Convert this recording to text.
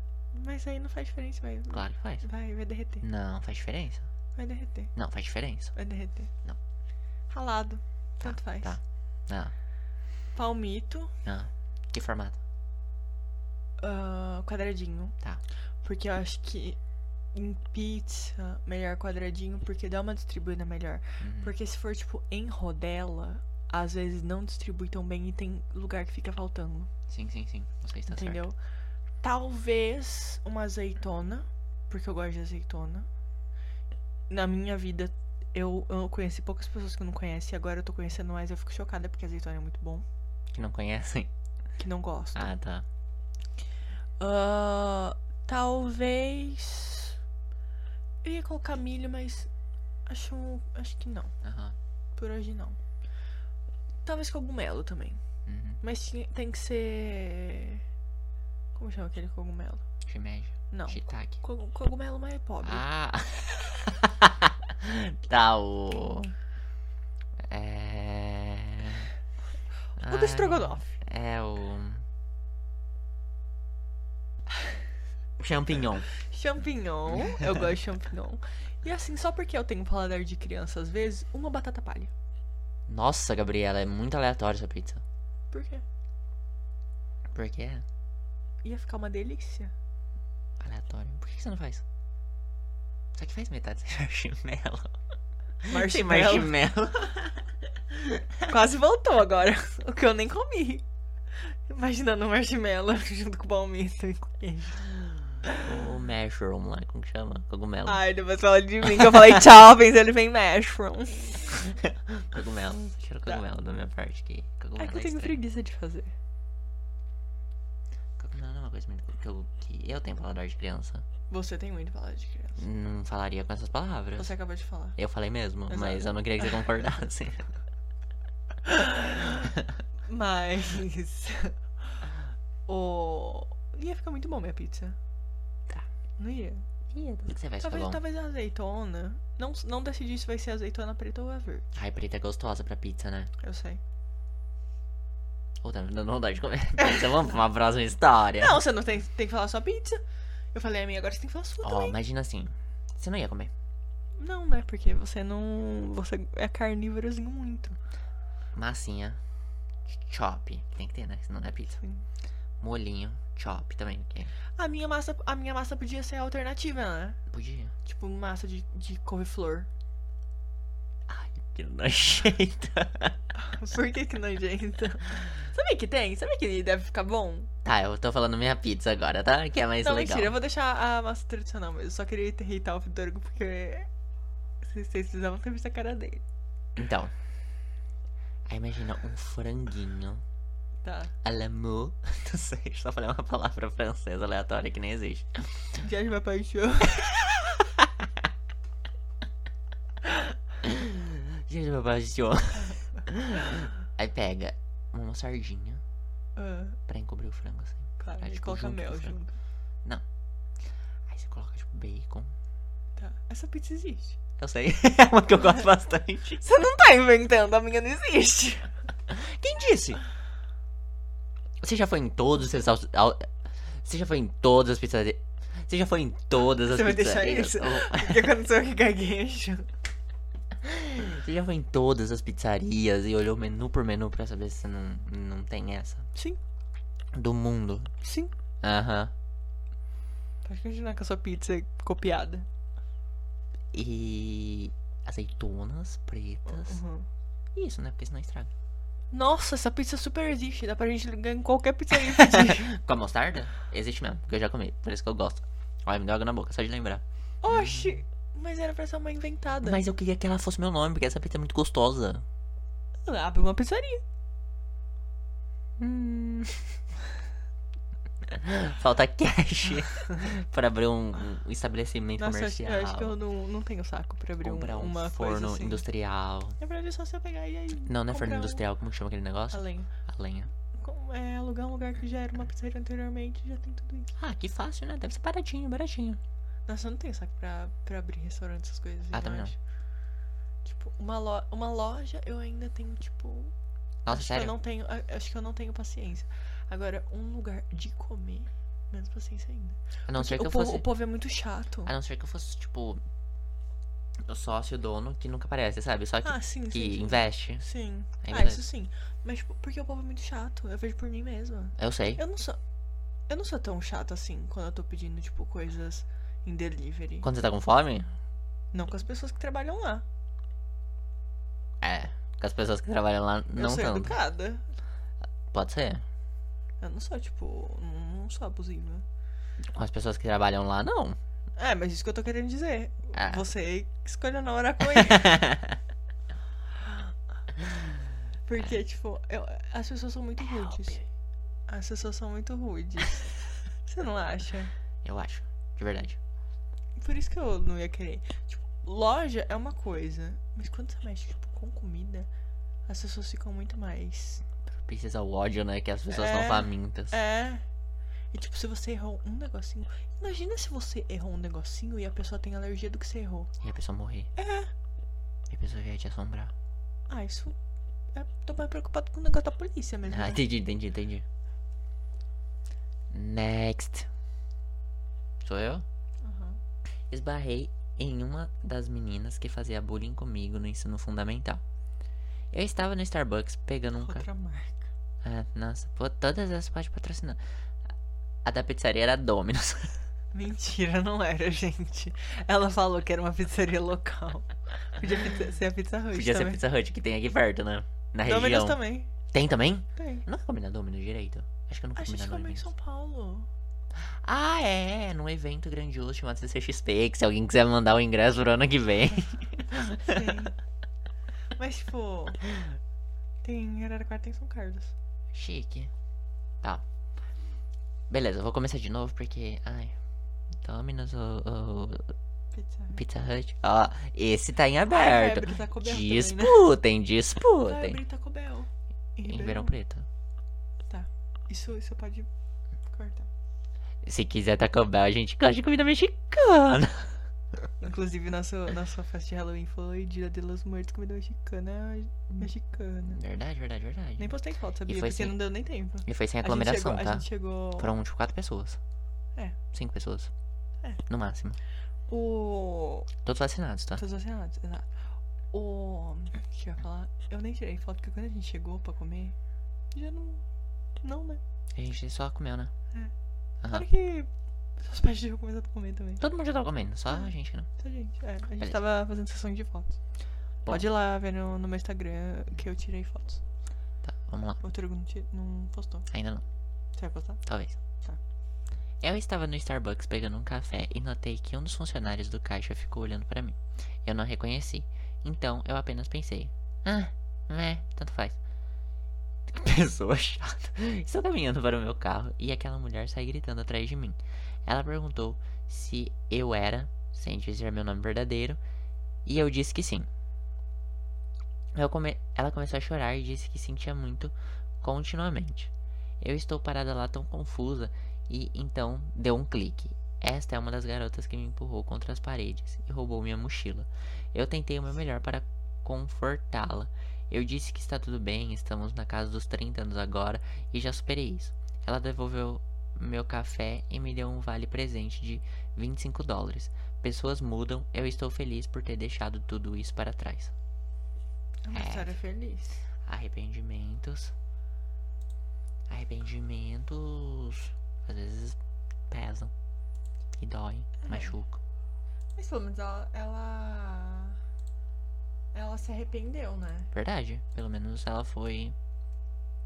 Mas aí não faz diferença, vai. Claro que faz. Vai, vai derreter. Não, faz diferença? Vai derreter. Não, faz diferença. Vai derreter. Não. Ralado. Tá, Tanto faz. tá. Não, Palmito. não. Que formato? Ah, quadradinho. Tá. Porque eu acho que em pizza, melhor quadradinho, porque dá uma distribuída melhor. Hum, Porque se for, tipo, em rodela, às vezes não distribui tão bem e tem lugar que fica faltando. Sim, sim, sim. tá Você está entendeu? Talvez uma azeitona, porque eu gosto de azeitona. Na minha vida, eu, eu conheci poucas pessoas que não conhecem, agora eu tô conhecendo mais, eu fico chocada porque azeitona é muito bom, certo. Que não conhecem? que não gosto. Ah, tá. Ah, talvez. Eu ia colocar milho, mas acho, acho que não. Aham. Por hoje não. Talvez cogumelo também. Uhum. Mas tinha- tem que ser. Como chama aquele cogumelo? Shimeji. Não. Shiitake. co- cogumelo mais pobre. Ah! tá, o. É. o do Ai, estrogonofe. É o. Champignon. Champignon. Eu gosto de champignon. E assim, só porque eu tenho paladar de criança às vezes, uma batata palha. Nossa, Gabriela, é muito aleatória essa pizza. Por quê? Por que é Ia ficar uma delícia. aleatório? Por que que você não faz? Só que faz metade sem marshmallow. Sem Marshmallow. marshmallow. Quase voltou agora, o que eu nem comi. Imaginando um marshmallow junto com o palmito e com queijo. o mushroom lá, como que chama? Cogumelo. Ai, depois fala de mim que eu falei tchau, pensando ele vem mushroom. Cogumelo. Tira o cogumelo da minha parte aqui. Cogumelo Tá. É que eu é tenho estranho. preguiça de fazer. Cogumelo não é uma coisa muito que eu, que eu tenho paladar de criança. Você tem muito palavra de criança. Não falaria com essas palavras. Você acabou de falar. Eu falei mesmo, Exato. mas eu não queria que você concordasse. Mas. o. Ia ficar muito bom minha pizza. Tá. Não ia? O que você vai ficar Talvez, bom? talvez a azeitona. Não, não decidi se vai ser azeitona preta ou a verde. Ai, preta é gostosa pra pizza, né? Eu sei. Ou tá me dando vontade de comer pizza. Vamos pra uma próxima história. Não, você não tem, tem que falar só pizza. Eu falei a minha, agora você tem que falar a sua Ó, imagina assim. Você não ia comer. Não, né? Porque você não. Você é carnívorozinho muito. Massinha. Chop. Tem que ter, né? Senão não é pizza. Sim. Molinho. Chop também. ok? A minha massa, a minha massa podia ser alternativa, né? Podia. Tipo, massa de, de couve-flor. Ai, Que nojenta. Por que que nojento? Sabe que tem? Sabe que deve ficar bom? Tá, eu tô falando minha pizza agora, tá? Que é mais não, legal. mentira, eu vou deixar a massa tradicional mesmo. Só queria irritar o Fidorgo porque vocês vocês precisavam ter visto a cara dele. Então. Aí imagina um franguinho. Tá. à la mode. Não sei, só falei uma palavra francesa aleatória que nem existe. Viagem vai paixão. Gente, meu pai assistiu. Aí pega uma sardinha Ah, pra encobrir o frango, assim. claro, Ah, a gente tipo, coloca junto, mel né? junto. Aí você coloca, tipo, bacon. Tá. Essa pizza existe. Eu sei, é uma que eu gosto bastante. Você não tá inventando, a minha não existe. Quem disse? Você já foi em todos esses... al- al- Você já foi em todas as pizzarias... Você já foi em todas as Você vai deixar pizzarias... isso? Oh. O que aconteceu que gaguejo? Você já foi em todas as pizzarias e olhou menu por menu pra saber se não, não tem essa? Sim. Do mundo. Sim. Aham. Pode continuar com a sua pizza é copiada. E azeitonas pretas. Uhum. Isso, né? Porque senão estraga. Nossa, essa pizza é super existe. Dá pra gente ligar em qualquer pizzaria e pedir. Com a mostarda? Existe mesmo, porque eu já comi. Por isso que eu gosto. Olha, me deu água na boca, só de lembrar. Oxi, mas era pra ser uma inventada. Mas eu queria que ela fosse meu nome, porque essa pizza é muito gostosa. Abre uma pizzaria. Hum. Falta cash pra abrir um, um estabelecimento Nossa, eu acho, comercial. eu acho que eu não, não tenho saco pra abrir um, comprar um uma coisa forno assim. industrial. Na verdade é só você pegar e aí. Não, não é forno comprar um- industrial, como que chama aquele negócio? A lenha. A lenha. Com- É alugar um lugar que já era uma pizzaria anteriormente já tem tudo isso. Ah, que fácil, né? Deve ser baratinho, baratinho. Nossa, eu não tenho saco pra, pra abrir restaurante, essas coisas. Ah, eu também não. acho. Tipo, uma, lo- uma loja eu ainda tenho, tipo, Nossa, Acho que Ah, sério? eu não tenho, a- acho que eu não tenho paciência. Agora, um lugar de comer, menos paciência ainda. A não ser que o, eu povo, fosse. Ah, o povo é muito chato. A não ser que eu fosse, tipo. O sócio dono que nunca aparece, sabe? Só que, Ah, sim, que sim. sim. investe. Sim. É ah, verdade. isso sim. Mas tipo, porque o povo é muito chato. Eu vejo por mim mesma. Eu sei. Eu não sou. Eu não sou tão chata assim quando eu tô pedindo, tipo, coisas em delivery. Quando você tá com fome? Não com as pessoas que trabalham lá. É. Com as pessoas que trabalham lá, eu não sou tanto. educada. Pode ser. Eu não sou, tipo, não não sou abusiva. Com as pessoas que trabalham lá, não. É, mas isso que eu tô querendo dizer. Ah. Você escolheu na hora com ele. Porque, tipo, eu- as pessoas são muito rudes. As pessoas são muito rudes. Você não acha? Eu acho. De verdade. Por isso que eu não ia querer. Tipo, loja é uma coisa. Mas quando você mexe, tipo, com comida, as pessoas ficam muito mais. Precisa o ódio, né? Que as pessoas são É. famintas. É. E tipo, se você errou um negocinho. Imagina se você errou um negocinho e a pessoa tem alergia do que você errou. E a pessoa morrer. É. E a pessoa já ia te assombrar. Ah, isso. é- tô mais preocupado com o negócio da polícia mesmo. Ah, né? entendi, entendi, entendi. Next. Sou eu? Aham. Esbarrei em uma das meninas que fazia bullying comigo no ensino fundamental. Eu estava no Starbucks pegando um café. Outra marca. Ah, nossa, pô, todas essas podem patrocinar. A da pizzaria era Domino's. Mentira, não era, gente. Ela falou que era uma pizzaria local. Podia pizza- ser a Pizza Hut Podia ser também. Pizza Hut, que tem aqui perto, né? Na região. Domino's também. Tem também? Tem. Eu nunca comi na Domino's direito. Acho que eu nunca A comi na gente come em Domino's. São Paulo. Ah, é, num evento grandioso chamado CCXP, que se alguém quiser mandar o ingresso pro ano que vem. Sim. Mas, tipo... Tem em Araraquara, tem em São Carlos. Chique. Tá. Beleza, eu vou começar de novo porque. Ai. Dominus ou Pizza Hut. Pizza Hut? Ó, esse tá em Ah, é, aberto. Brita Cobel também, disputem, né? Ah, é disputem. Brita Cobel. Em Ribeirão Preto. Tá. Isso, isso pode cortar. Se quiser Taco Bell, a gente gosta de comida mexicana. Inclusive, nossa, nossa festa de Halloween foi Dia de los Muertos, comida mexicana. Mexicana. Verdade, verdade, Nem verdade. postei foto, sabia? foi Porque sem- não deu nem tempo. E foi sem A gente aglomeração, chegou, A tá? gente chegou. Foram, tipo, quatro pessoas. É. Cinco pessoas. É. No máximo. O. Todos vacinados, tá? Todos vacinados, exato. O. Deixa eu falar. Eu nem tirei foto, porque quando a gente chegou pra comer, já não. Não, né? A gente só comeu, né? Claro que. Os pais tinham começado a comer também. Todo mundo já tava comendo, só Ah. a gente né? que não. Só a gente. É, a gente Beleza. tava fazendo sessão de fotos. Pode ir lá ver no, no meu Instagram que eu tirei fotos. Tá, vamos lá. O Turgo não, ti- não postou. Ainda não. Você vai postar? Talvez. Tá. Eu estava no Starbucks pegando um café e notei que um dos funcionários do caixa ficou olhando para mim. Eu não reconheci, então eu apenas pensei: ah, né, tanto faz. Que Pessoa chata. Estou caminhando para o meu carro e aquela mulher sai gritando atrás de mim. Ela perguntou se eu era, sem dizer meu nome verdadeiro, e eu disse que sim. Eu come- Ela começou a chorar e disse que sentia muito continuamente. Eu estou parada lá tão confusa e então deu um clique. Esta é uma das garotas que me empurrou contra as paredes e roubou minha mochila. Eu tentei o meu melhor para confortá-la. Eu disse que está tudo bem, estamos na casa dos 30 anos agora e já superei isso. Ela devolveu meu café e me deu um vale presente de 25 dólares. Pessoas mudam, eu estou feliz por ter deixado tudo isso para trás. É uma É. história feliz. Arrependimentos. Arrependimentos. Às vezes pesam. E doem. É. Machucam. Mas pelo menos ela. Ela, ela se arrependeu, né? Verdade. Pelo menos ela foi.